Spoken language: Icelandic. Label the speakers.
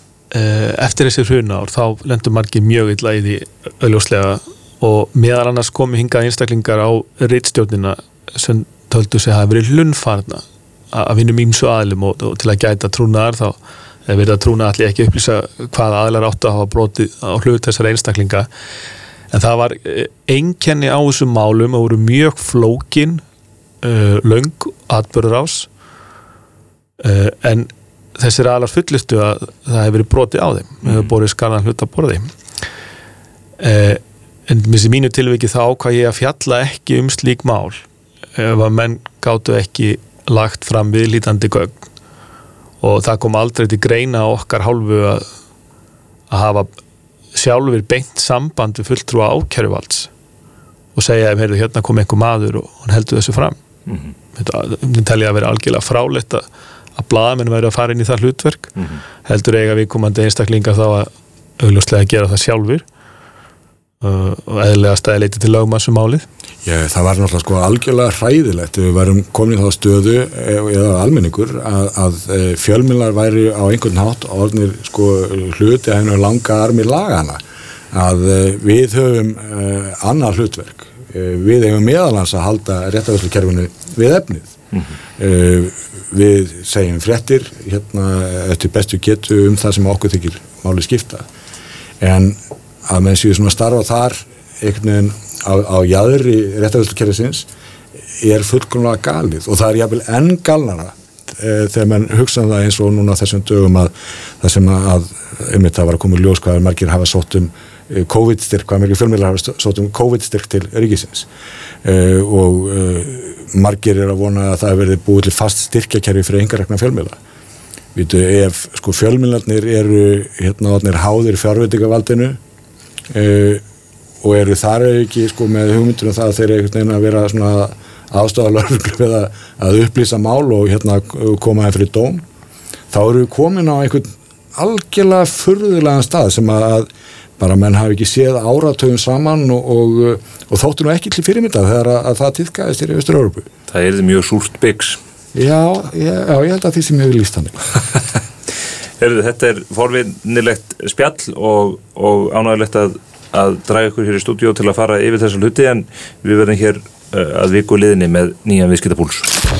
Speaker 1: uh, eftir þessi hrunár þá lendur margir mjög illa í því auðljóslega og meðal annars komi hingað einstaklingar á reittstjórnina sem töldu sig að hafa verið hlunfarna að vinna mýmsu aðlum og, og til að gæta trúnaðar þá eða verið að trúna allir ekki upplýsa hvaða aðlar áttu að hafa brotið á hlut þessar einstaklinga. En það var einkenni á þessum málum og voru mjög flókin uh, löng atbörður ás uh, en þessir aðlar fullistu að það hefur verið brotið á þeim mm. hefur borðið skarðan hlut að borði. Uh, en missi mínu tilviki þá ákvað ég að fjalla ekki um slík mál ef að menn gáttu ekki lagt fram viðlítandi gögn og það kom aldrei til greina okkar hálfu að, að hafa sjálfur beint samband við fulltrúa ákjæruvalds og segja ef heyrðu hérna kom einhver maður og hann heldur þessu fram mm -hmm. þetta telja að vera algjörlega fráleitt að, að bladamenn væri að fara inn í það hlutverk mm -hmm. heldur eiga við komandi einstaklingar þá að augljóslega gera það sjálfur og eðlega stæði leiti til lögmassum málið.
Speaker 2: Já, það var náttúrulega sko algjörlega hræðilegt. Við varum komin í þá stöðu eða almenningur að, að fjölmjölar væri á einhvern hátt orðnir sko hluti að hennu langa armi lagana að við höfum uh, annar hlutverk. Við hefum meðalans að halda réttafæslukerfinu við efnið. Mm -hmm. uh, við segjum frettir hérna eftir bestu getu um það sem okkur þykir máli skipta. En að menn séu svona starfa þar einhvern veginn á, á jæðri réttavöldukerfisins er fullkomlega galið. Og það er jáfnvel enn galnara e, þegar mann hugsa um það eins og núna þessum dögum að það sem að einmitt það var að koma í ljós hvað margir hafa sótt um e, COVID-styrk, hvað margir fjölmjölar hafa sótt um COVID-styrk til ríkisins. E, og e, margir er að vona að það verði búið til fast styrkjakerfi fyrir engarekna fjölmjöla Vítu, ef sko fjölmjölarnir eru hérna háðir fjárveitingavaldinu e, og eru þar ekki sko með hugmyndunum það að þeir eru einhvern veginn að vera svona aðstofalörglu við að, að upplýsa mál og hérna koma það fyrir dóm þá eru við komin á einhvern algjörlega furðulegan stað sem að bara menn hafi ekki séð áratögun saman og, og, og þóttu nú ekki til fyrirmynda þegar að, að það týðkæðist í Östur-Európu.
Speaker 3: Það er mjög súrt byggs.
Speaker 2: Já, já, já, ég held að því sem ég vil lísta hann.
Speaker 3: Herðu, þetta er forvinnilegt spjall og, og ánægilegt að að draga ykkur hér í stúdíu til að fara yfir þessa hluti en við verðum hér uh, að viku liðinni með nýjan viðskiptapúls.